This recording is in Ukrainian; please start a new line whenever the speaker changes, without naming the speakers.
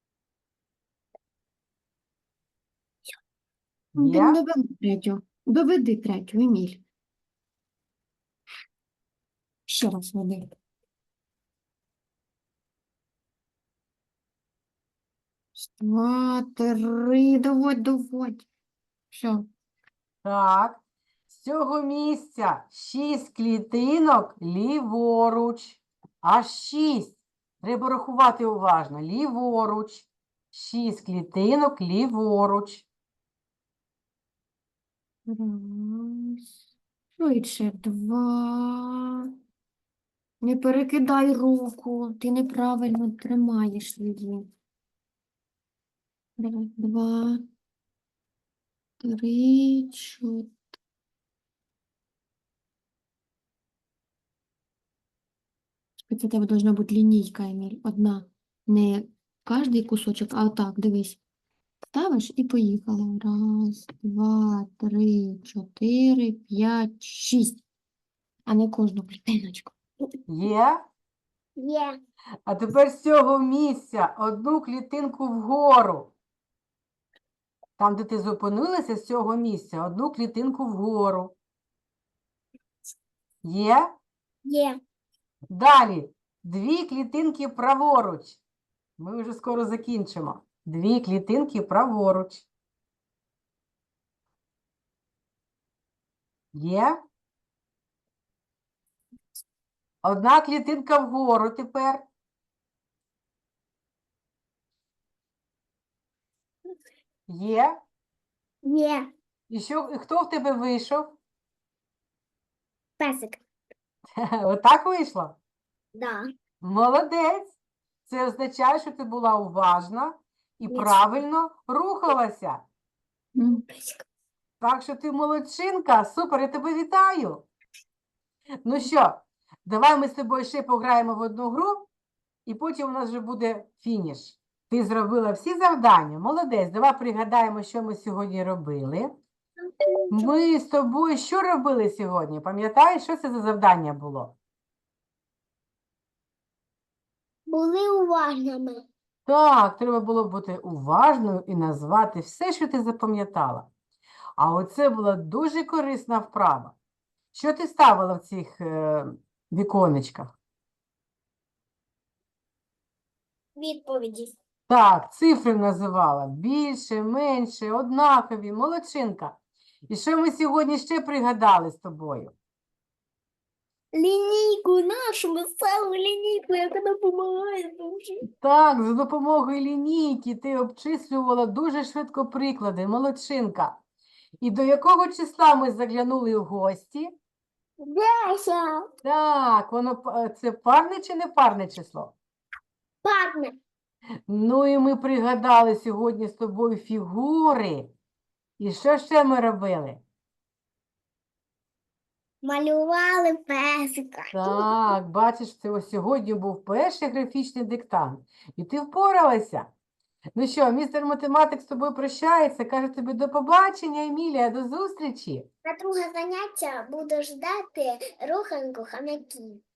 Ну, Ти
Є.
доведи третю. Доведи третю, Еміль. Ще раз веди. Два, три, доводь, доводь. Все.
Так. З цього місця шість клітинок ліворуч. Аж шість. Треба рахувати уважно. Ліворуч. Шість клітинок ліворуч.
Раз. Швидше. Два. Не перекидай руку. Ти неправильно тримаєш її. Два. Три, чотири. Це тебе должна бути лінійка, Еміль. Одна. Не кожний кусочок, а отак, дивись. Ставиш і поїхала. Раз, два, три, чотири, п'ять, шість. А не кожну клітиночку.
Є.
Є.
А тепер з цього місця одну клітинку вгору. Там, де ти зупинилася, з цього місця одну клітинку вгору. Є?
Є.
Далі. Дві клітинки праворуч. Ми вже скоро закінчимо. Дві клітинки праворуч. Є? Одна клітинка вгору тепер. Є?
Є.
І що, і хто в тебе вийшов?
Песик.
Отак вийшло?
Да.
Молодець. Це означає, що ти була уважна і правильно рухалася. Так що ти молодчинка, супер, я тебе вітаю. Ну що, давай ми з тобою ще пограємо в одну гру, і потім у нас вже буде фініш. Ти зробила всі завдання, молодець. Давай пригадаємо, що ми сьогодні робили. Ми з тобою що робили сьогодні? Пам'ятаєш, що це за завдання було?
Були уважними.
Так, треба було бути уважною і назвати все, що ти запам'ятала. А оце була дуже корисна вправа. Що ти ставила в цих е, віконечках?
Відповіді.
Так, цифри називала. Більше, менше, однакові, молодчинка. І що ми сьогодні ще пригадали з тобою?
Лінійку нашу веселу лінійку, яка допомагає дуже.
Так, за допомогою лінійки ти обчислювала дуже швидко приклади, молодчинка. І до якого числа ми заглянули в гості?
Десять.
Так, воно п- це парне чи не парне число?
Партнер.
Ну і ми пригадали сьогодні з тобою фігури. І що ще ми робили?
Малювали песика.
Так, бачиш, це ось сьогодні був перший графічний диктант. І ти впоралася. Ну що, містер математик з тобою прощається, каже тобі до побачення, Емілія, до зустрічі.
На друге заняття буду ждати руханку хам'яків.